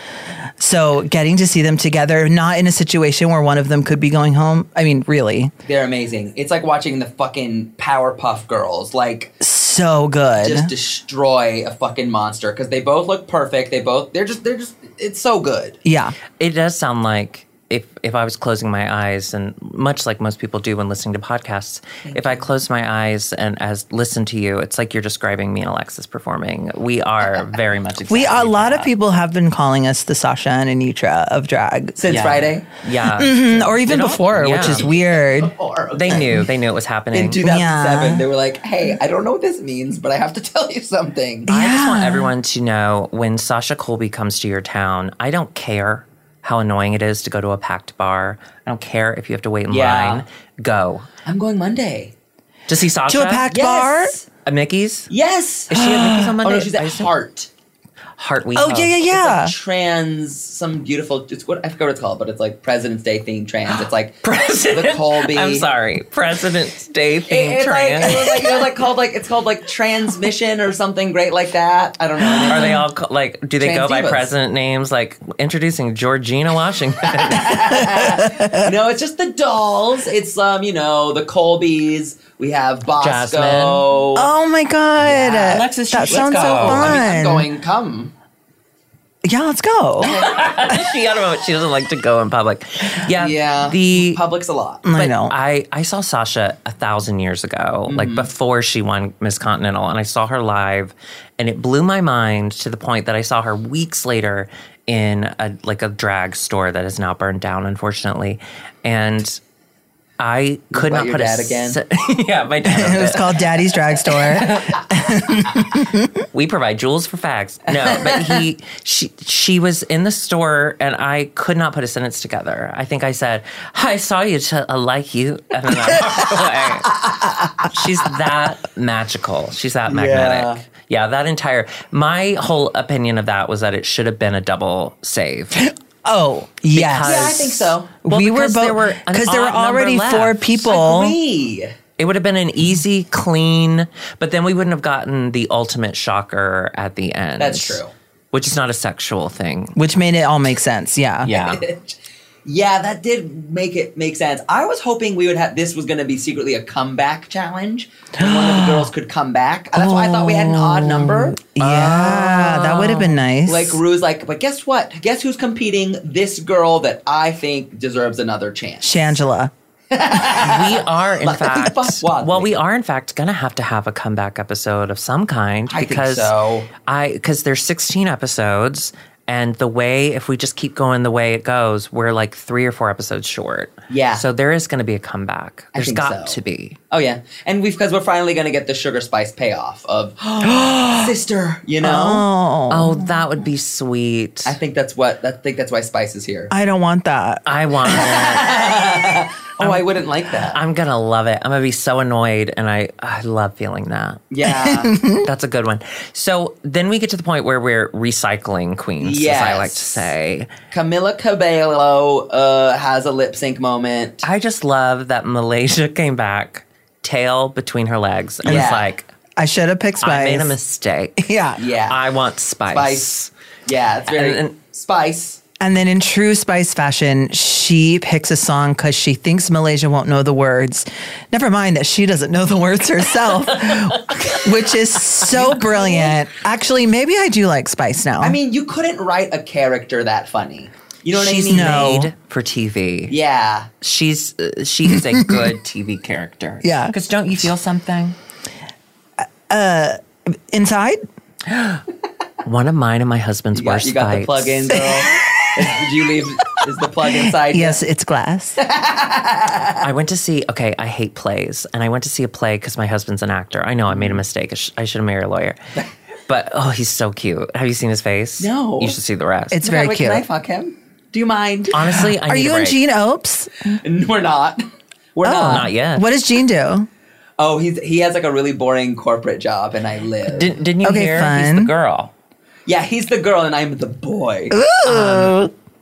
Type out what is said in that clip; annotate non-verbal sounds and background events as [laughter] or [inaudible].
So getting to see them together, not in a situation where one of them could be going home. I mean, really, They're amazing. It's like watching the fucking Powerpuff Girls like so good. just destroy a fucking monster because they both look perfect. They both they're just they're just it's so good. yeah. it does sound like if if I was closing my eyes and much like most people do when listening to podcasts, if I close my eyes and as listen to you, it's like you're describing me and Alexis performing. We are very much exactly We a lot of that. people have been calling us the Sasha and Anitra of drag Since Yeah. Friday, Yeah. Mm, or even don't- before, which yeah. is weird. Oh, They knew. They knew it was happening. in 2007, Yeah. they were like, "Hey, I don't know what this means, but I have to [laughs] tell you something." I just want everyone to know when Sasha Colby comes to your town, I don't care how annoying it is to go to a packed bar. I don't care if you have to wait in Yeah. line. Go I'm going Monday. to see Sasha. To a packed bar? Yes, A Mickey's. yes. Is she at Mickey's on oh Monday? no, she's I at just- Heart. Heart Week. Oh, yeah, yeah, yeah. Trans, some beautiful. It's what I forgot what it's called, but it's like President's Day themed trans. It's like President the Colby. I'm sorry, President's Day It- theme it's like, trans. it was like, it was like called like it's called like transmission or something great like that. I don't know. Are they all co- like? Do they go Trans by divas. president names? Like introducing Georgina Washington. [laughs] [laughs] No, it's just the dolls. It's um, you know, the Colbys. We have Bosco. Jasmine. Oh my god, Alexis, that you- sounds let's so go. fun. I mean, I'm going. Come. Yeah, [laughs] let's go. she, I don't know. She doesn't like to go in public. Yeah, Yeah. The Public's a lot. I But know. I, I saw Sasha a thousand years ago, Mm-hmm. like before she won Miss Continental, and I saw her live, and it blew my mind to the point that I saw her weeks later in a like a drag store that is now burned down, unfortunately, and I could about not your put a dad again? se- [laughs] yeah, my [laughs] dad. it owns was it. called Daddy's Drag Store. we provide jewels for fags. No, but [laughs] he, she, she was in the store, and I could not put a sentence together. I think I said, "I saw you, ch- I like [laughs] you," and then I walked away. She's that magical. She's that magnetic. Yeah. that entire my whole opinion of that was that it should have been a double [laughs] save. Oh, yes. Because- Yeah, I think so. Well, we were because there were both an because there were odd number already left. four people. Agree. It would have been an easy, clean, but then we wouldn't have gotten the ultimate shocker at the end. That's true. which is not a sexual thing. which made it all make sense. Yeah. Yeah. [laughs] Yeah, that did make it make sense. I was hoping we would have this was going to be secretly a comeback challenge. [gasps] and One of the girls could come back. That's why I thought we had an odd Oh. number. Yeah, that would have been nice. Like Rue's like, but guess what? Guess who's competing? This girl that I think deserves another chance. Shangela. we are in fact Well, well we are in fact gonna have to have a comeback episode of some kind I think because so. i because there's 16 episodes and the way if we just keep going the way it goes we're like three or four episodes short Yeah. so there is gonna be a comeback There's think got so. to be Oh yeah, and we because we're finally gonna get the sugar spice payoff [gasps] of sister. You know, Oh, oh that would be sweet I think that's what I think that's why Spice is here. I don't want that. i want [laughs] it oh, I wouldn't like [laughs] that. i'm gonna love it i'm gonna be so annoyed and i i love feeling that yeah, That's a good one. So then we get to the point where we're recycling queens, as I like Yes. to say. Camila Cabello uh, has a lip sync moment. I just love that Malaysia [laughs] came back, tail between her legs, and Yeah. it's like, I should have picked Spice. I made a mistake. Yeah. [laughs] Yeah, I want spice. Spice. Yeah, it's very And- and- Spice. And then in true Spice fashion, she picks a song because she thinks Malaysia won't know the words. Never mind that she doesn't know the words herself, [laughs] which is so brilliant. Actually, maybe I do like Spice now. I mean, you couldn't write a character that funny. You know what She's I mean? No. made for TV. Yeah. She's uh, she is a good [laughs] TV character. Yeah. Because don't you feel something? inside? One of mine and my husband's You got, worst you got the fights. plug [laughs] in, girl. Did you leave? Is the plug inside? Yes, it's glass. I went to see, okay, I hate plays. And I went to see a play because my husband's an actor. I know I made a mistake. I, sh- I should have married a [laughs] lawyer. But oh, he's so cute. Have you seen his face? No. You should see the rest. It's Oh my God, very wait, cute. Can I fuck him? Do you mind? [laughs] honestly, I Are need you a and break. Gene Opes? We're not. We're not. Not yet. What does Gene do? Oh, he's he has like a really boring corporate job, and I live. Didn't, didn't you Okay, hear? He's the fine. girl. yeah, he's the girl, and I'm the boy.